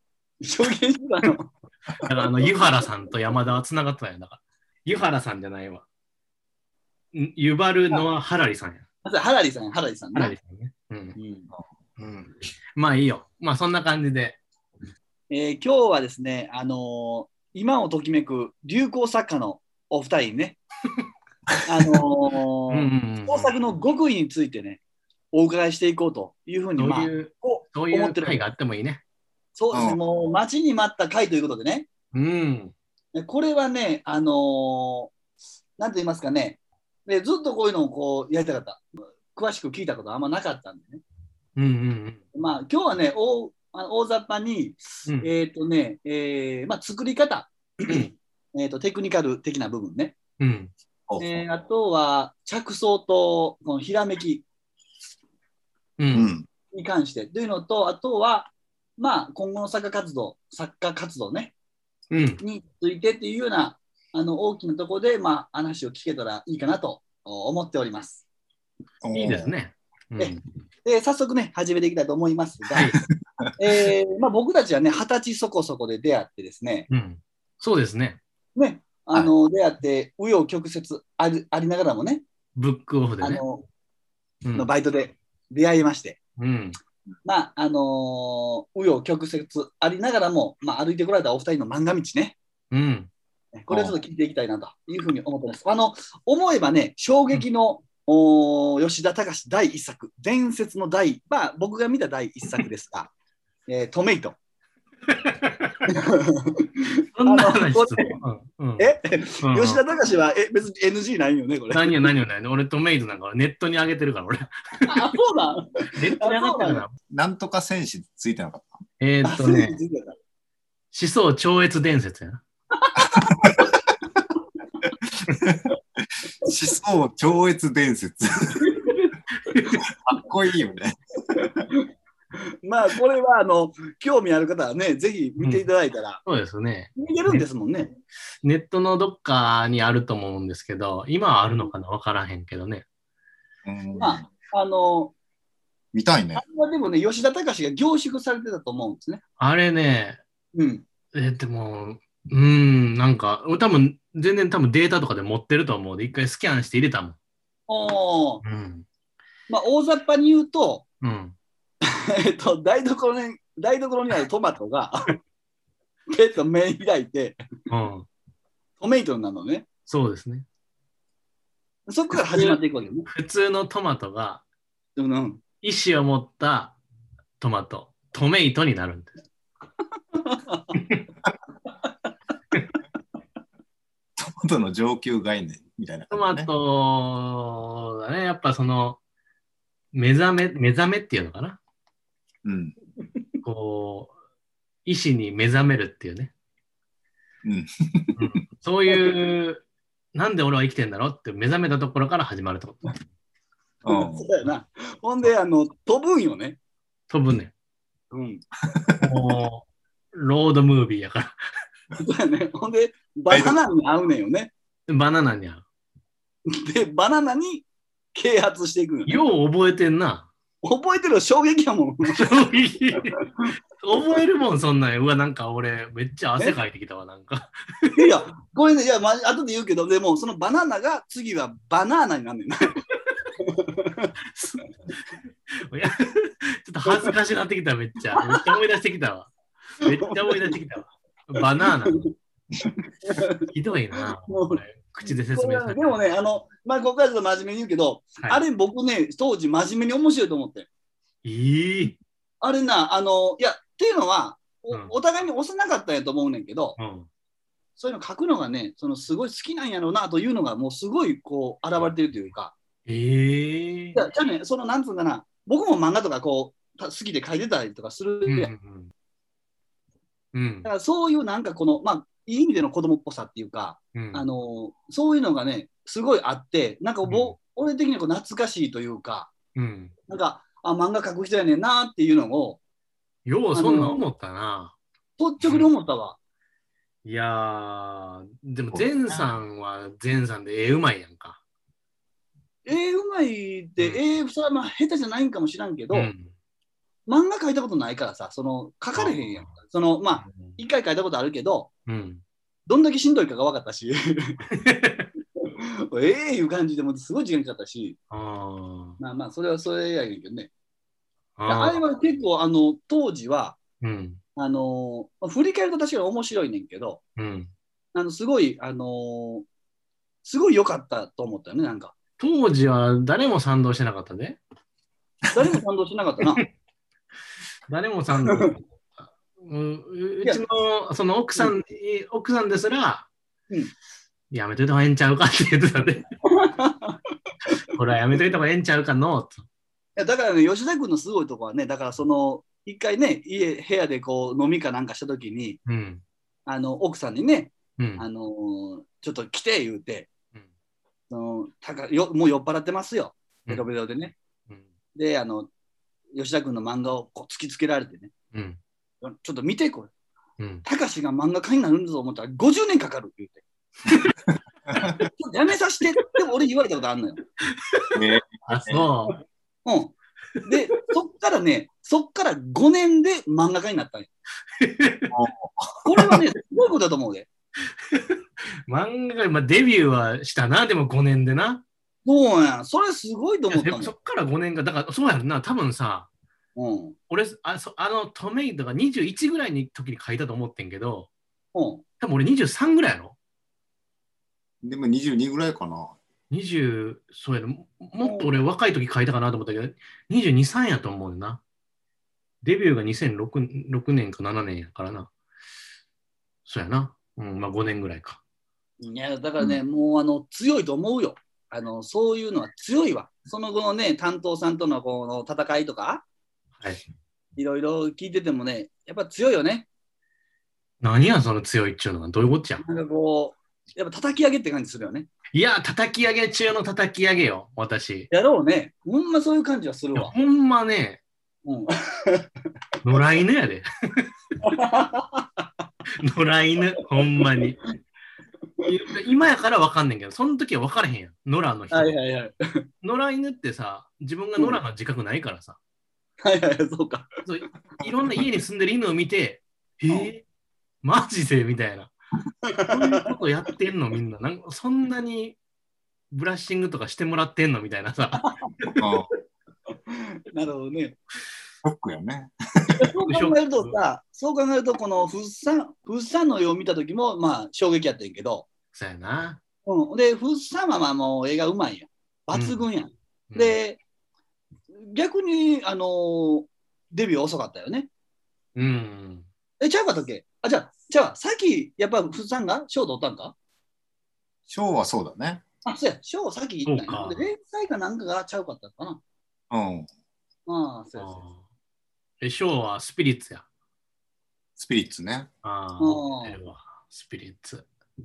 証言したの。ら。だから、あの、湯原さんと山田は繋がってたんや、だから。湯原さんじゃないわ。んユバルノア・ハラリさんや。まずハラリさん、ハラリさんハラリね。さんね。うん。うんうん。まあいいよ。まあそんな感じで。えー今日はですね、あのー今をときめく流行作家のお二人に ね、あのうーんうんうん創作の極意についてね、お伺いしていこうというふうに、どまあう、いう、こうどうい思うってる会があってもいいね。そうですね、うんもう待ちに待った回ということでね、うん。でこれはね、あのーなんて言いますかね、でずっとこういうのをこうやりたかった。詳しく聞いたことはあんまなかったんでね。うんうんまあ、今日はね、大あの大雑把に、うん。うんえっ、とね、えーまあ、作り方、 えっとテクニカル的な部分ね、うん。えーあとは着想とこのひらめきう。うんん。に関してというのと、あとは、まあ、今後の作家活動、作家活動ね、うん。についてっていうようなあの大きなところで、まあ、話を聞けたらいいかなとお思っております。いいですね。うんえで早速ね、始めていきたいと思いますが、えーまあ、僕たちはね、二十歳そこそこで出会ってですね、うん。そうですね。ねあの出会って、紆余曲折ありありながらもね、ブックオフであね。のうんのバイトで出会いまして、うん。まああのー紆余曲折ありながらも、まあ、歩いてこられたお二人の漫画道ね、うん。これをちょっと聞いていきたいなというふうに思ってます。あの思えばね、衝撃の、おー吉田隆第一作、伝説の第、まあ、僕が見た第一作ですが、 えートメイト。そんな話こすれる。うんうんえ、うん吉田隆はえ別に NG ないよね、 これ。何よ何よ何よ。俺とメイドなんかネットに上げてるから、俺。あ、そうだ。ネットに上がってるあな。なんとか戦士ついてなかっえー っあとそうねで、すね思想超越伝説やな。た。思想超越伝説。 かっこいいよね。まあ、これはあの興味ある方はね、ぜひ見ていただいたら、そうですね。見れるんですもんね。ネットのどっかにあると思うんですけど、今はあるのかな分からへんけどね。うんまああの見たいねあ。れはでもね、吉田隆が凝縮されてたと思うんですね。あれね、うん。え、でも、うーん、なんか、俺多分、全然多分データとかで持ってると思うで、一回スキャンして入れたもん。おーうん。まあ、大雑把に言うと、 うん。えっと、台所に台所にあるトマト が、ペッと目開いて、うん。トメイトになるのね。そうですね。そこから始まっていくわけよね。普通のトマトが、うん、意思を持ったトマト、トメイトになるんです。トマトの上級概念みたいなトマ感じね。トがね、やっぱその、目覚め、目覚めっていうのかな。うん。こう、意思に目覚めるっていうね。うんうんそういう、なんで俺は生きてんだろうって目覚めたところから始まると。うんそうやな。ほんで、あの、飛ぶんよね。飛ぶねうん。ん。もう、ロードムービーやかそうやね。ほんで、バナナに合うねんよね。ら。バナナにゃう。で、バナナに啓発していくんよね。よう覚えてんな。 覚えてるよ衝撃やもん。覚えるもん、そんなん。うわ、なんか俺、めっちゃ汗かいてきたわ、なんか。いや、これね、いや、ま後で言うけど、でも、そのバナナが次はバナーナになんねんな。いやちょっと恥ずかしなってきた、めっちゃ。めっちゃ思い出してきたわ。めっちゃ思い出してきたわ。バナナ。ひどいな。もうこれ 口でこ説れ明はさねれでもね、あの、まあ、ここからちょっと真面目に言うけど、はいあれ僕ね、当時真面目に面白いと思って。いい。あれな、あの、いや、っていうのは、お,、うん互いに幼かったんやと思うねんけど、うん。そういうの書くのがね、そのすごい好きなんやろうなというのが、もうすごいこう、現れてるというか、ええいやじゃあね、そのなんつうんかな、僕も漫画とかこう、た好きで書いてたりとかするうんやん。うんだからそういうなんかこの、まあ、いい意味での子供っぽさっていうか、うん。あのそういうのがね、すごいあって、なんかぼ、俺的にはこう懐かしいというか、うん。なんか、あ、漫画描く人やねんなっていうのを、よう、そんなん思ったな。率直に思ったわ。いやー、でも前さんは前さんで絵うまいやんか。絵うまいって、うん絵それはまあ下手じゃないんかもしらんけど、うん漫画描いたことないからさ、その書かれへんやんか。そのまあ、一回描いたことあるけど、うん。どんだけしんどいかが分かった し、ええいう感じでもすごい時間かかったし、あまあまあ、それはそれやねんけどね。ああれは結構、あの、当時は、うん。あのー振り返ると確かに面白いねんけど、うん。あの、すごい、あのーすごい良かったと思ったよね、なんか。当時は誰も賛同してなかったで。誰も感動しなかった な。誰も 賛同してなかった。うんううちのその奥さん、え奥さんですら、うんやめといた方がええんちゃうかって言ってたで。 これはやめといた方がええんちゃうかのと。いやだからね、吉田君のすごいとこはね、だからその、一回ね、家、部屋でこう、飲みかなんかしたときに、うん。あの、奥さんにね、うん。あのーちょっと来て言うて、うんそのたかよもう酔っ払ってますよ、うんベロベロでね。うんで、あの、吉田君の漫画をこう突きつけられてね、うん。ちょっと見てこれ、うん。たかしが漫画家になるんだと思ったら50年かかるって言って。ちょっとやめさせてでも俺言われたことあんのよ。ねあ、そう。うん、で、そっからね、そっから5年で漫画家になったんよこれはね、すごいことだと思うで。漫画が、まあ、デビューはしたな、でも5年でな。そうやん、それすごいといや思っでたもその。っから5年が、だからそうやろな、多分さ、うん俺、あそあのトメイトが21ぐらいの時に書いたと思ってんけど、うん多分俺23ぐらいやろでも22ぐらいかな。 20、そうやろももっと俺若い時書いたかなと思ったけど、22、3やと思うよな。デビューが2006 6年か7年やからな。そうやな。うん、まあ5年ぐらいか。いやだからね、もうあの強いと思うよあの。そういうのは強いわ。その後のね、担当さんとのこの戦いとか、はい。いろいろ聞いててもね、やっぱ強いよね。何や、その強いっちゅうのはどういうこっちゃなんかこう、やっぱ叩き上げって感じするよね。いや、叩き上げ中の叩き上げよ、私。やろうね。ほんまそういう感じはすいるやわ。ほんまね、うん、 野良犬やで。野良犬、ほんまに。今やから分かんねんけど、その時は分からへんやん。野良の人。はいはいはい。野良犬ってさ、自分が野良の自覚ないからさ、はいはいはい、そうか。そういろんな家に住んでる犬を見て、えー、マジでみたいな。こんなことやってんのみんな。なんかそんなにブラッシングとかしてもらってんのみたいな さ。あなるほどね。ショックやね。そう考えるとさ、そう考えると、このふっさん、ふっさんの絵を見た時も、まあ、衝撃やってんけど、そうやな。うん、で、ふっさんはまあもう映画うまいやん。抜群やん。うん、で、逆に、あのーデビュー遅かったよね。うん。え、ちゃうかったっけあ、じゃあ、じゃあ、さっき、やっぱ、ふっさんが賞取ったんかショーはそうだね。あ、そうや、賞さっき言ったんそうや。かで連載かなんかがちゃうかったかな。うん。ああ、そうやそうや。あーえ、ショーはスピリッツや。スピリッツね。ああ、うん持ってるわスピリッツ。